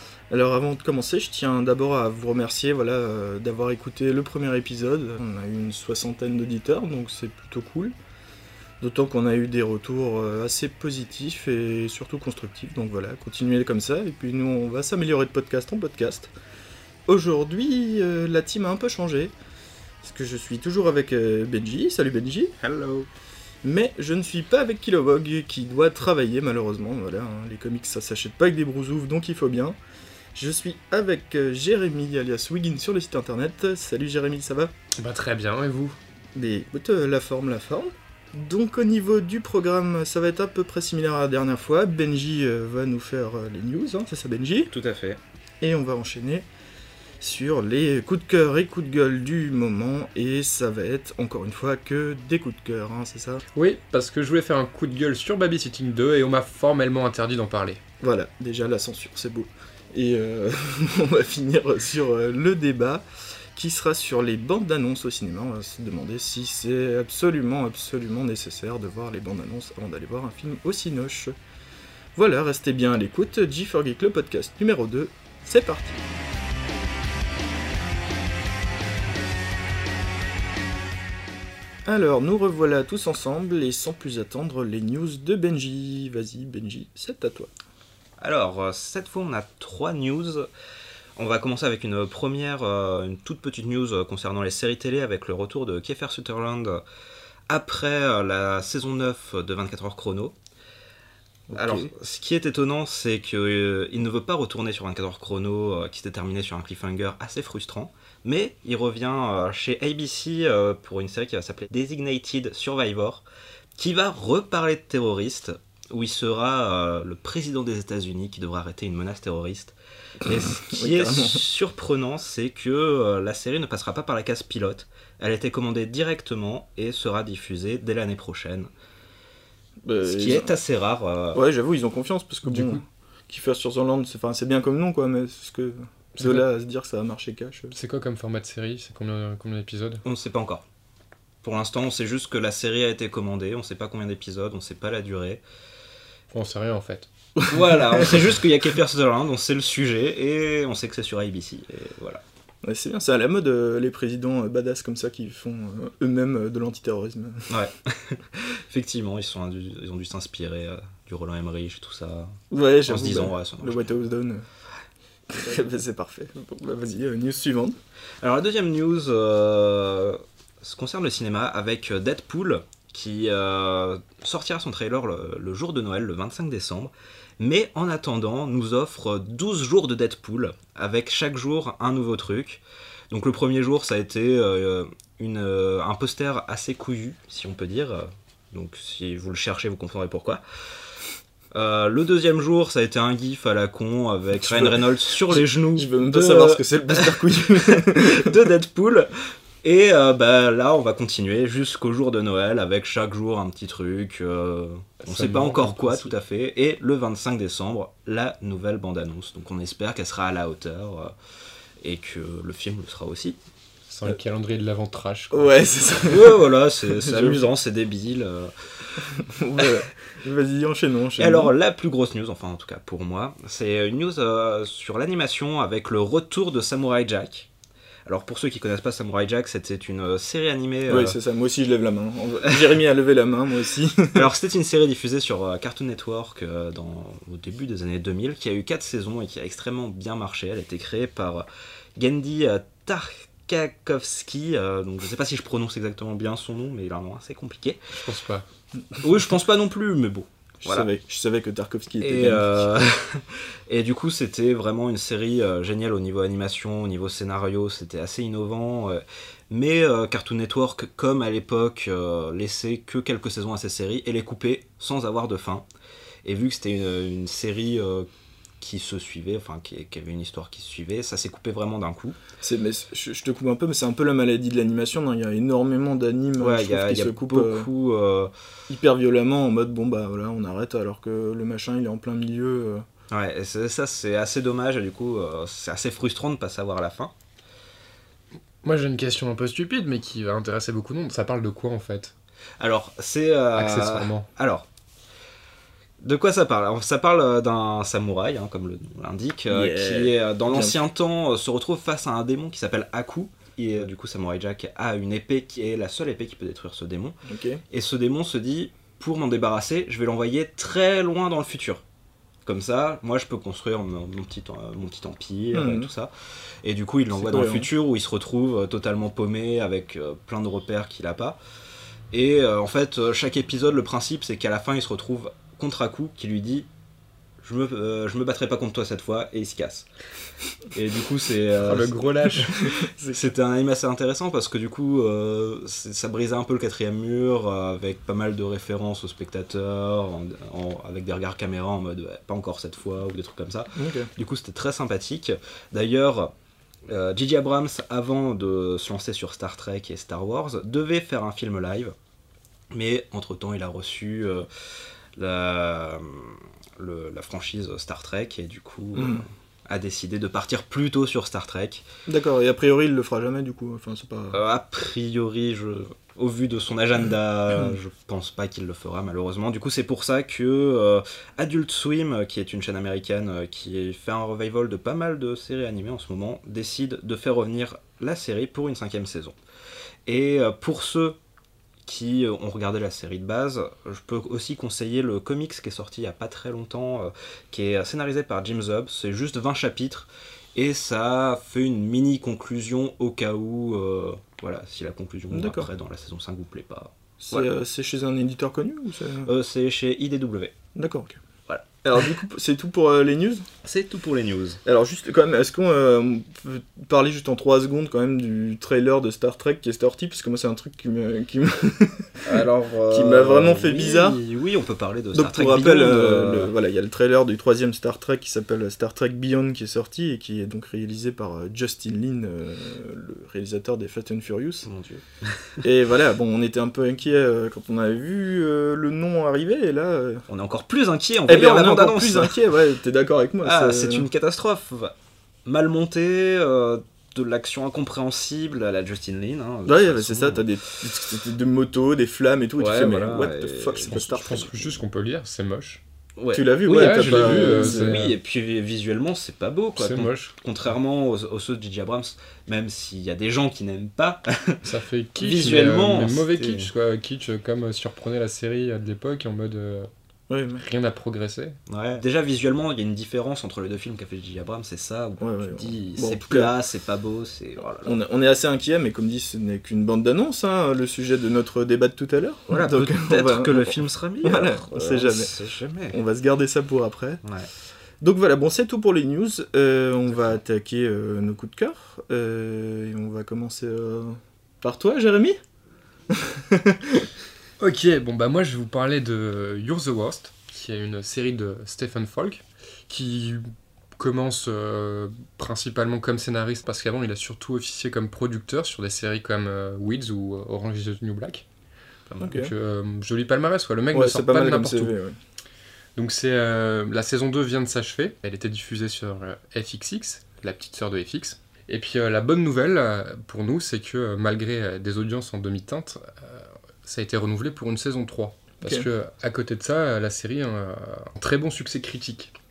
Alors avant de commencer, je tiens d'abord à vous remercier voilà, euh, d'avoir écouté le premier épisode. On a eu une soixantaine d'auditeurs, donc c'est plutôt cool. D'autant qu'on a eu des retours euh, assez positifs et surtout constructifs. Donc voilà, continuez comme ça. Et puis nous, on va s'améliorer de podcast en podcast. Aujourd'hui, la team a un peu changé. Parce que je suis toujours avec euh, Benji. Salut Benji. Hello. Mais je ne suis pas avec Kilowog qui doit travailler malheureusement. Voilà, hein, les comics ça s'achète pas avec des brousoufs donc il faut bien. Je suis avec euh, Jérémy alias Wiggin sur le site internet. Salut Jérémy, ça va? Bah très bien, et vous? Mais écoute, euh, la forme, la forme. Donc au niveau du programme, ça va être à peu près similaire à la dernière fois. Benji euh, va nous faire euh, les news, hein, c'est ça Benji? Tout à fait. Et on va enchaîner sur les coups de cœur et coups de gueule du moment. Et ça va être encore une fois que des coups de cœur, hein, c'est ça Oui, parce que je voulais faire un coup de gueule sur Babysitting 2 et on m'a formellement interdit d'en parler. Voilà, déjà la censure, c'est beau. Et euh, on va finir sur euh, le débat qui sera sur les bandes d'annonces au cinéma. On va se demander si c'est absolument, absolument nécessaire de voir les bandes annonces avant d'aller voir un film au cinoche. Voilà, restez bien à l'écoute. G4Geek, le podcast numéro 2, c'est parti. Alors, nous revoilà tous ensemble et sans plus attendre les news de Benji. Vas-y, Benji, c'est à toi. Alors, euh, cette fois, on a trois news. On va commencer avec une première, euh, une toute petite news euh, concernant les séries télé avec le retour de Kiefer Sutherland après la saison 9 de 24 heures chrono. Alors, ce qui est étonnant, c'est qu'il ne veut pas retourner sur 24 heures chrono euh, qui s'était terminé sur un cliffhanger assez frustrant, mais il revient euh, chez ABC euh, pour une série qui va s'appeler Designated Survivor, qui va reparler de terroristes, où il sera euh, le président des États-Unis qui devra arrêter une menace terroriste. Et ce qui Oui, est surprenant, c'est que euh, la série ne passera pas par la case pilote. Elle a été commandée directement et sera diffusée dès l'année prochaine. Bah, Ce qui est assez rare. euh, Ouais, j'avoue, ils ont confiance parce que Du bon, coup. Kiefer Sutherland, c'est enfin, c'est bien comme nom quoi, mais c'est ce que. De là à se dire que ça va marcher cash. C'est quoi comme format de série? C'est combien, combien d'épisodes? On ne sait pas encore. Pour l'instant, on sait juste que la série a été commandée, on ne sait pas combien d'épisodes, on ne sait pas la durée. On sait rien en fait. Voilà, on sait juste qu'il y a Kiefer Sutherland, on sait le sujet et on sait que c'est sur ABC. Et voilà. Ouais, c'est bien, c'est à la mode euh, les présidents euh, badass comme ça qui font euh, eux-mêmes euh, de l'antiterrorisme. Ouais. Effectivement, ils, sont, ils ont dû s'inspirer euh, du Roland Emmerich et tout ça. Ouais, En j'avoue. se disant, bah, ouais, le White House Down. Euh. Bah, c'est parfait. Bon, bah, vas-y, euh, news suivante. Alors la deuxième news euh, ce concerne le cinéma avec Deadpool qui euh, sortira son trailer le, jour de Noël, le 25 décembre. Mais en attendant, nous offre 12 jours de Deadpool avec chaque jour un nouveau truc. Donc le premier jour, ça a été euh, une, euh, un poster assez couillu, si on peut dire. Donc si vous le cherchez, vous comprendrez pourquoi. Euh, le deuxième jour, ça a été un gif à la con avec Je Ryan veux- Reynolds sur les genoux Je veux même pas de- savoir ce que c'est le booster couillu. de Deadpool. Et euh, bah, là, on va continuer jusqu'au jour de Noël avec chaque jour un petit truc. euh, on Ça sait pas encore en quoi tout à fait. Et le 25 décembre, la nouvelle bande-annonce. Donc on espère qu'elle sera à la hauteur euh, et que le film le sera aussi. C'est un calendrier de l'avant trash. Quoi. ouais, c'est ça. Ouais, voilà, c'est amusant, c'est débile. euh. Vas-y, enchaînons, enchaînons. alors, la plus grosse news, enfin en tout cas pour moi, c'est une news euh, sur l'animation avec le retour de Samurai Jack. Alors pour ceux qui connaissent pas Samurai Jack, c'était une euh, série animée. euh, Oui, c'est ça. Moi aussi, je lève la main. Jérémy a levé la main, moi aussi. Alors c'était une série diffusée sur euh, Cartoon Network euh, dans, au début des années 2000 qui a eu 4 saisons et qui a extrêmement bien marché. Elle a été créée par euh, Gendy euh, Tarkakovsky, euh, donc je sais pas si je prononce exactement bien son nom mais il a un nom assez compliqué. Je pense pas. Oui je pense pas non plus mais bon. Je, Voilà. savais, je savais que Tarkovsky était Et, euh, et du coup, c'était vraiment une série euh, géniale au niveau animation, au niveau scénario, c'était assez innovant. euh, mais Cartoon Network, comme à l'époque, laissait que quelques saisons à ces séries et les coupait sans avoir de fin. Et vu que c'était une, une série qui se suivait, enfin qui, qui avait une histoire qui se suivait, ça s'est coupé vraiment d'un coup. C'est- mais je, je te coupe un peu, mais c'est un peu la maladie de l'animation. non Il y a énormément d'animes Ouais, a, qui il y a se coupent euh, beaucoup. euh, hyper violemment en mode bon bah voilà, on arrête alors que le machin il est en plein milieu. euh. ouais, ça c'est assez dommage et du coup, euh, c'est assez frustrant de ne pas savoir la fin. Moi j'ai une question un peu stupide mais qui va intéresser beaucoup de monde. Ça parle de quoi en fait? Alors, c'est. euh, Accessoirement. Alors. De quoi ça parle Alors, Ça parle euh, d'un samouraï, hein, comme le nom l'indique, euh, qui, euh, dans l'ancien temps, euh, se retrouve face à un démon qui s'appelle Aku. Et euh, du coup, Samurai Jack a une épée qui est la seule épée qui peut détruire ce démon. Et ce démon se dit, pour m'en débarrasser, je vais l'envoyer très loin dans le futur. Comme ça, moi je peux construire mon, mon petit, mon petit empire et tout ça. Et du coup, il l'envoie dans le futur où il se retrouve totalement paumé avec plein de repères qu'il a pas. Et euh, en fait, chaque épisode, le principe c'est qu'à la fin, il se retrouve contre Aku qui lui dit je me, euh, je me battrai pas contre toi cette fois et il se casse. Et du coup, c'est. euh, Oh, le gros lâche. c'était un anime assez intéressant parce que du coup, euh, ça brisait un peu le quatrième mur euh, avec pas mal de références aux spectateurs, en- en- avec des regards caméra en mode ouais, pas encore cette fois ou des trucs comme ça. Du coup, c'était très sympathique. D'ailleurs, euh, J.J. Abrams, avant de se lancer sur Star Trek et Star Wars, devait faire un film live, mais entre temps, il a reçu euh, la, le- la franchise Star Trek et du coup. Mhm. euh, a décidé de partir plus tôt sur Star Trek. D'accord, et a priori il le fera jamais du coup. Enfin, c'est pas. Euh, a priori, je, au vu de son agenda, je pense pas qu'il le fera malheureusement. Du coup, c'est pour ça que euh, Adult Swim, qui est une chaîne américaine qui fait un revival de pas mal de séries animées en ce moment, décide de faire revenir la série pour une cinquième saison. Et pour ceux qui euh, ont regardé la série de base, je peux aussi conseiller le comics qui est sorti il y a pas très longtemps, euh, qui est scénarisé par Jim Zub. C'est juste 20 chapitres et ça fait une mini conclusion au cas où, euh, voilà, si la conclusion D'accord. après dans la saison 5 vous plaît pas. C'est Voilà. euh, chez un éditeur connu ou c'est. Euh, c'est chez IDW. D'accord, ok. Alors du coup, c'est tout pour euh, les news? C'est tout pour les news. Alors juste quand même, est-ce qu'on euh, peut parler juste en 3 secondes quand même du trailer de Star Trek qui est sorti? Parce que moi c'est un truc qui Qui m'a vraiment fait oui, bizarre. Oui, on peut parler de Star Donc Trek pour rappel, euh, euh, le- voilà, il y a le trailer du troisième Star Trek qui s'appelle Star Trek Beyond qui est sorti et qui est donc réalisé par euh, Justin Lin, euh, le réalisateur des Fast and Furious. Mon dieu. et voilà, bon, on était un peu inquiet euh, quand on avait vu euh, le nom arriver et là, euh, On est encore plus inquiet en eh encore bande-annonce. plus inquiet. Ouais, t'es d'accord avec moi Ah, c'est une catastrophe. Mal montée, euh, de l'action incompréhensible à la Justin Lin. hein, Ouais, c'est ça, t'as des, des, des motos, des flammes et tout, et tu fais, voilà, mais what the fuck, Je c'est pas Star je Trek. pense juste qu'on peut le dire, c'est moche. Ouais. Tu l'as vu, Oui, ouais, je pas- vu, euh, Oui, et puis visuellement, c'est pas beau, quoi. C'est moche. Contrairement aux, aux ceux de J.J. Abrams, même s'il y a des gens qui n'aiment pas, Ça fait kitsch, Visuellement, mais, euh, mais mauvais kitsch, quoi. Kitsch euh, comme euh, reprenait la série euh, de l'époque en mode euh, Mais- rien n'a progressé. ouais. déjà visuellement, il y a une différence entre les deux films qu'a fait J.J. Abrams, c'est ça, où Ouais, tu te dis, Bon, c'est plat, c'est pas beau, c'est... oh là là. On, est- on est assez inquiet, mais comme dit, ce n'est qu'une bande d'annonces, hein, le sujet de notre débat de tout à l'heure. Voilà, Donc, peut-être on va- que le film sera meilleur. Voilà, on sait jamais. sait jamais. On va se garder ça pour après. Ouais. Donc voilà, bon, c'est tout pour les news. Euh, on va attaquer euh, nos coups de cœur. Euh, et on va commencer euh, par toi, Jérémy Ok, bon bah moi je vais vous parler de You're the Worst, qui est une série de Stephen Falk, qui commence euh, principalement comme scénariste, parce qu'avant il a surtout officié comme producteur sur des séries comme euh, Weeds ou euh, Orange is the New Black. Donc joli palmarès, quoi. le mec Ouais, ne sort pas pas, de n'importe où. Ouais. Donc c'est la saison 2 vient de s'achever. Elle était diffusée sur FXX, la petite sœur de FX. Et puis la bonne nouvelle pour nous, c'est que malgré des audiences en demi-teinte, ça a été renouvelé pour une saison 3. Parce Ok. que à côté de ça, la série a un très bon succès critique.